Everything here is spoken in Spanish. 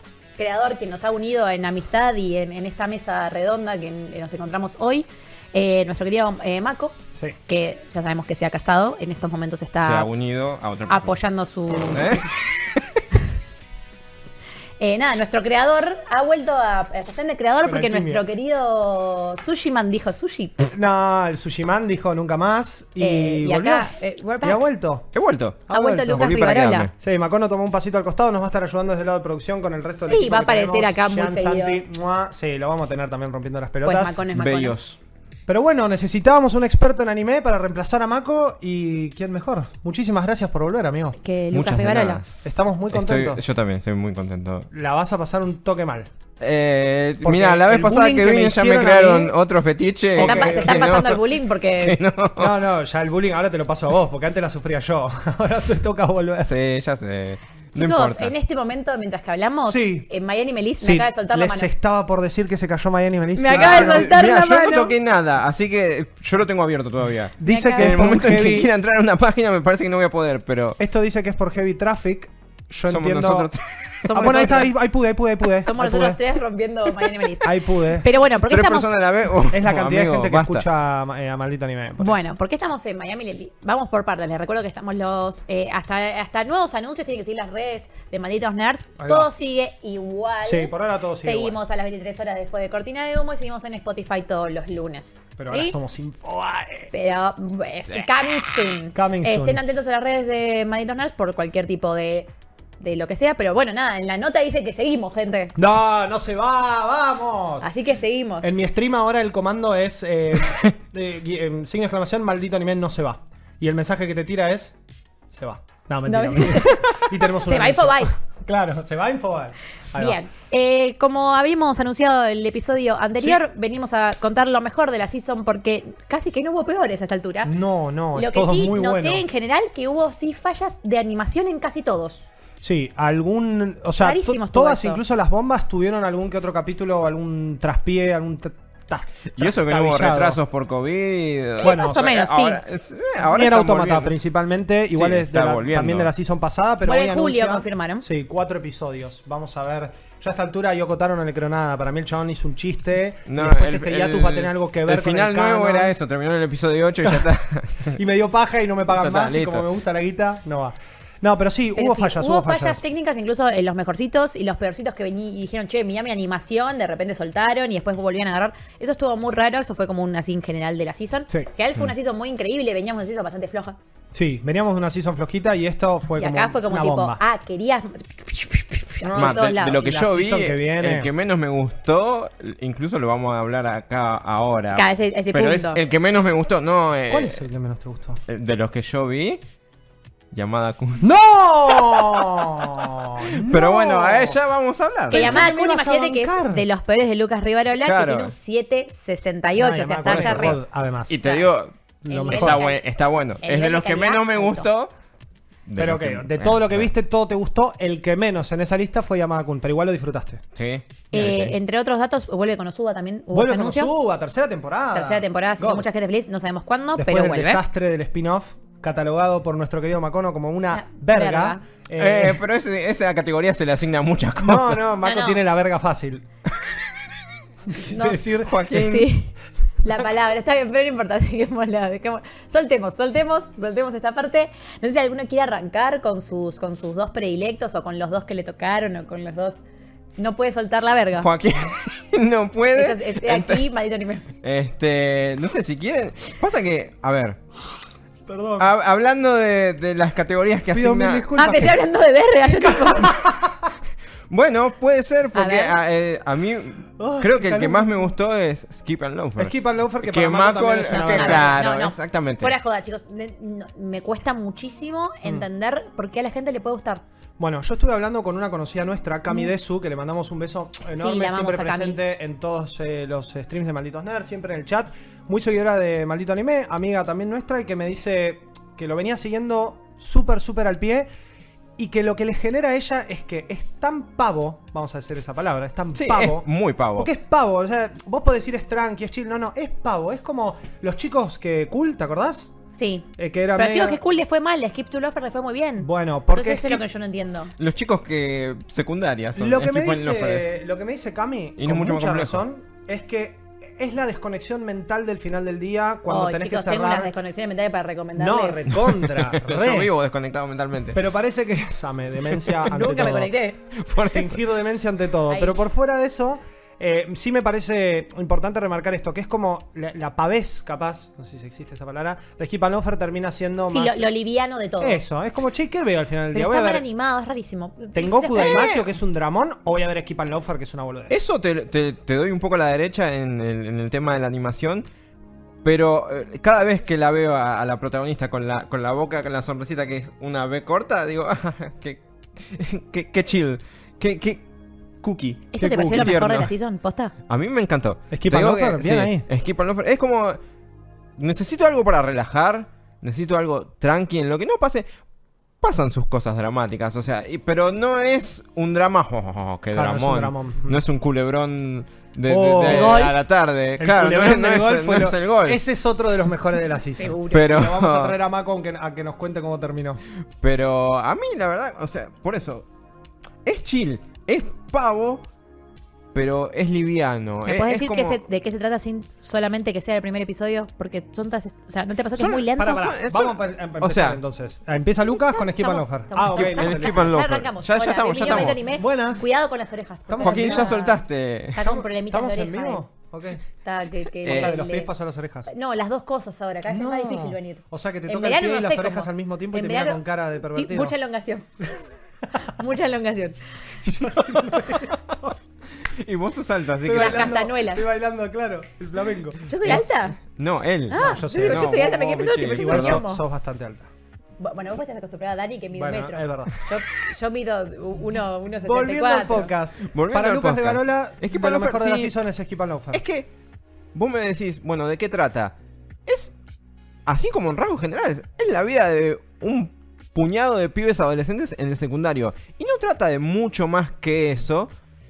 Creador que nos ha unido en amistad y en, en esta mesa redonda que en- nos encontramos hoy. Eh, nuestro querido eh, Maco, sí. que ya sabemos que se ha casado, en estos momentos se está ha unido a otra persona. apoyando su... ¿Eh? Eh, nada, nuestro creador ha vuelto a, a ser de creador porque nuestro querido Sushiman dijo sushi. No, el Sushiman dijo nunca más y, Eh, y volvió. acá, eh, y ha vuelto. He vuelto. Ha, vuelto Lucas Volví para Rivarola. quedarme. Sí, Macono tomó un pasito al costado, nos va a estar ayudando desde el lado de producción con el resto del Sí, va a aparecer acá muy Jean, seguido. Santi, mua. sí, lo vamos a tener también rompiendo las Pues pelotas. Macono es Macono. Bellos. Pero bueno, necesitábamos un experto en anime para reemplazar a Mako y ¿quién mejor? Muchísimas gracias por volver, amigo. Que Lucas Muchas Rivarola. Estamos muy Estoy- contentos. yo también, estoy muy contento. La vas a pasar un toque mal. Eh, mira, la vez pasada que vine ya me crearon otro fetiche. Se Ok, se que no- pasando el bullying porque... que no. No, no, ya el bullying ahora te lo paso a vos, porque antes la sufría yo. Ahora te toca volver. Sí, ya sé. No Chicos, importa. en este momento, mientras que hablamos, Sí. en Miami Melis Sí, me acaba de soltar la les mano. estaba por decir que se cayó Miami Melissa. Me acaba de soltar mirá, la yo mano. no toqué nada, así que yo lo tengo abierto todavía. Dice que En el momento en que quiera entrar a una página me parece que no voy a poder, pero Esto dice que es por heavy traffic. Yo somos entiendo. nosotros tres. Somos Ah, bueno, ahí está, ahí, ahí pude, ahí pude, ahí pude. Somos ahí nosotros pude. tres rompiendo Miami Melis. Ahí pude. Pero bueno, ¿por qué Tres estamos...? personas a la vez. Oh, es la cantidad amigo, de gente que basta. escucha eh, a Maldito Anime. por Bueno. ¿por qué estamos en Miami Lely? Vamos por partes. Les recuerdo que estamos los. eh, hasta, hasta nuevos anuncios tienen que seguir las redes de Malditos Nerds. Ahí todo va. sigue igual. Sí, por ahora todo sigue Seguimos a las 23 horas después de Cortina de Humo y seguimos en Spotify todos los lunes. Pero ¿sí? ahora somos Infobae. Pero es coming soon. Coming soon. Estén atentos a las redes de Malditos Nerds por cualquier tipo de, de lo que sea. Pero bueno, nada, en la nota dice que seguimos, gente. No, no se va, vamos. Así que seguimos. En mi stream ahora el comando es eh, eh, eh, signo de exclamación, maldito anime no se va. Y el mensaje que te tira es se va. No, mentira. No, mentira. y tenemos un Se va anuncio. Infobae. Claro, se va Infobae. Ahí va. Bien, eh, como habíamos anunciado el episodio anterior, venimos a contar lo mejor de la season porque casi que no hubo peores a esta altura. No, no, lo es que todo sí muy noté bueno. en general que hubo sí fallas de animación en casi todos. Sí, algún. O sea, todas, eso. incluso las bombas, tuvieron algún que otro capítulo, algún traspié, algún. Y eso que no hubo retrasos por COVID. Bueno, más o menos, sí. ahora, eh, ahora Nier están Automata volviendo. principalmente, igual Sí, es de la- también de la season pasada, pero hoy en julio, anuncia- confirmaron. Sí, cuatro episodios. Vamos a ver. Ya a esta altura Yoko Taro no le creo nada. Para mí el chabón hizo un chiste. No, y después el- este el- hiatus va a tener algo que ver El con final el nuevo canon. era eso, terminó en el episodio 8 y ya está. Y me dio paja y no me Ya pagan está, más. Y listo. como me gusta la guita, no va. No, pero sí, Pero hubo sí, fallas, hubo fallas. técnicas, incluso en los mejorcitos y los peorcitos que vení y dijeron, che, mira mi animación, de repente soltaron y después volvían a agarrar. Eso estuvo muy raro, eso fue como un así en general de la season. Sí. Que él fue una season muy increíble, veníamos de una season bastante floja. Sí, veníamos de una season flojita y esto fue y como acá fue como una tipo, bomba. ah, querías. Todos de, de lo que yo vi, season que viene. el que menos me gustó, incluso lo vamos a hablar acá ahora. Acá, ese- ese pero punto. es el que menos me gustó, no. eh, ¿Cuál es el que menos te gustó? De los que yo vi, llamada Kun. ¡No! Pero ¡No! bueno, a ella vamos a hablar. Que Pensé llamada que me Kun, ibas a imagínate que es de los peores de Lucas Rivarola, Claro. que tiene un 768, Ay, o sea, está re. God, Además. Y te digo, Lo el- está, buen- está bueno. el Es de nivel los de que calidad menos me gustó. De Pero los que que- de todo lo que eh, viste, todo te gustó. El que menos en esa lista fue Yamada Kun, pero igual lo disfrutaste. Sí. Eh, sí. Entre otros datos, vuelve con Osuba también. Hubo Vuelve con anuncio. Suba, tercera temporada. Tercera temporada, sin God. mucha gente feliz, no sabemos cuándo, Después pero del vuelve. desastre del spin-off, catalogado por nuestro querido Macono como una Una verga. verga. Eh, Eh, pero ese- esa categoría se le asigna a muchas cosas. no, no, Maco No, no. tiene la verga fácil. Quise No. decir, Joaquín. Sí. La palabra, está bien, pero no importa, dejémosla, dejémosla. Soltemos, soltemos, soltemos esta parte. No sé si alguno quiere arrancar con sus, con sus dos predilectos o con los dos que le tocaron o con los dos. No puede soltar la verga. Joaquín no puede. Eso es- es- aquí, maldito anime. Este, no sé si quieren. Pasa que, a ver, Perdón. hablando de, de las categorías que Pido mil asigna. disculpas. Ah, empecé hablando de verga, yo tipo. Bueno, puede ser porque ver. a, eh, a mí Ay, creo que el calor. que más me gustó es Skip and Loafer. Skip and Loafer, que, Que para Maco Mako- también es una que no, no, verga. claro, no, no. exactamente. Fuera de joda, chicos. Me, no, me cuesta muchísimo Mm. entender por qué a la gente le puede gustar. Bueno, yo estuve hablando con una conocida nuestra, Cami Desu, que le mandamos un beso enorme, siempre Cami. presente en todos eh, los streams de Malditos Nerds, siempre en el chat. Muy seguidora de Maldito Anime, amiga también nuestra, y que me dice que lo venía siguiendo súper, súper al pie. Y que lo que le genera a ella es que es tan pavo, vamos a decir esa palabra, es tan Sí, pavo. es muy pavo. Porque es pavo, o sea, vos podés decir es tranqui, es chill, no, no, es pavo. Es como los chicos que cool, ¿te acordás? Sí. Eh, que era Pero medio- chicos, que School le fue mal, Skip to Lofer le fue muy bien. Bueno, porque Entonces eso es lo que yo no entiendo. Los chicos que secundarias son Lo que, me dice, lo que me dice Cami, Y no con mucho mucha razón, es que es la desconexión mental del final del día cuando oh, tenés chicos, que tengo unas cerrar. desconexiones mentales para recomendarles. No, recontra, Yo vivo desconectado mentalmente. Pero parece que Same, demencia ante Nunca me conecté. Por. Fingir demencia ante todo. Pero por fuera de eso, eh, sí me parece importante remarcar esto, que es como la, la pavés, capaz, no sé si existe esa palabra, de Skip and Loafer termina siendo Sí, más... lo, lo liviano de todo. Eso, es como, che, ¿qué veo al final del día? Pero Voy a está mal ver animado, es rarísimo. Tengoku Después- Daimakyo, que es un dramón, o voy a ver Skip and Loafer, que es una boludez. Eso te, te- te doy un poco a la derecha en el, en el tema de la animación. Pero eh, cada vez que la veo a, a la protagonista con la, con la boca, con la sonrisita que es una B corta, digo, ah, qué, qué, qué chill, qué, qué cookie. ¿Esto qué te pareció lo mejor de la season? ¿Posta? A mí me encantó. Skip and que- bien ahí. Skip and Loafer. Es como. Necesito algo para relajar. Necesito algo tranqui. En lo que no pase. Pasan sus cosas dramáticas. O sea, y- pero no es un drama. oh, oh, oh, qué Claro, no es un dramón. No es un culebrón de, Oh. de- ¿De a la tarde. El claro, no no del es- golf no es el golf. Ese es otro de los mejores de la season. Seguro. Pero, Lo vamos a traer a Mako a que, a que nos cuente cómo terminó. pero a mí, la verdad, o sea, por eso. Es chill. Es pavo. Pero es liviano. ¿Me es, puedes es decir como- qué se- de qué se trata sin solamente que sea el primer episodio? Porque son todas. O sea, ¿no te pasó que Son- es muy lento? Para, para, Son- vamos son- a, empezar o sea- entonces. Empieza Lucas con Skip and estamos- Ah, ok. Skip- and Ya arrancamos. Ya- ya Hola, estamos, ya estamos. Anime. Buenas. Cuidado con las orejas. Estamos Joaquín, ya soltaste. Está con problemitas ¿Estamos de en oreja. vivo? Ok. eh. Está que, que O sea, de los le- pies pasó a las orejas. No, las dos cosas ahora. Cada vez No. es más difícil venir. O sea, que te En toca el pie y las orejas cómo. al mismo tiempo y En te mira con cara de Ti- pervertido. Mucha elongación. mucha elongación. Y vos sos alto, así que. Las castañuelas. Estoy bailando, claro, el flamenco. ¿Yo soy alta? No, él. Ah, yo yo, sé, digo, no, yo soy alta, vos- me quedé pensando que yo soy sos, como. sos bastante alta. Bu- Bueno, vos estás acostumbrada a Dani que mide un Bueno, metro. es verdad. Yo, yo mido uno, uno Volviendo al 74. podcast. Volviendo Para al Lucas podcast. Rivarola, Skip de and lo mejor de la sí. season es. Es que vos me decís, bueno, ¿de qué trata? Es, así como en rasgos generales, es la vida de un puñado de pibes adolescentes en el secundario. Y no trata de mucho más que eso.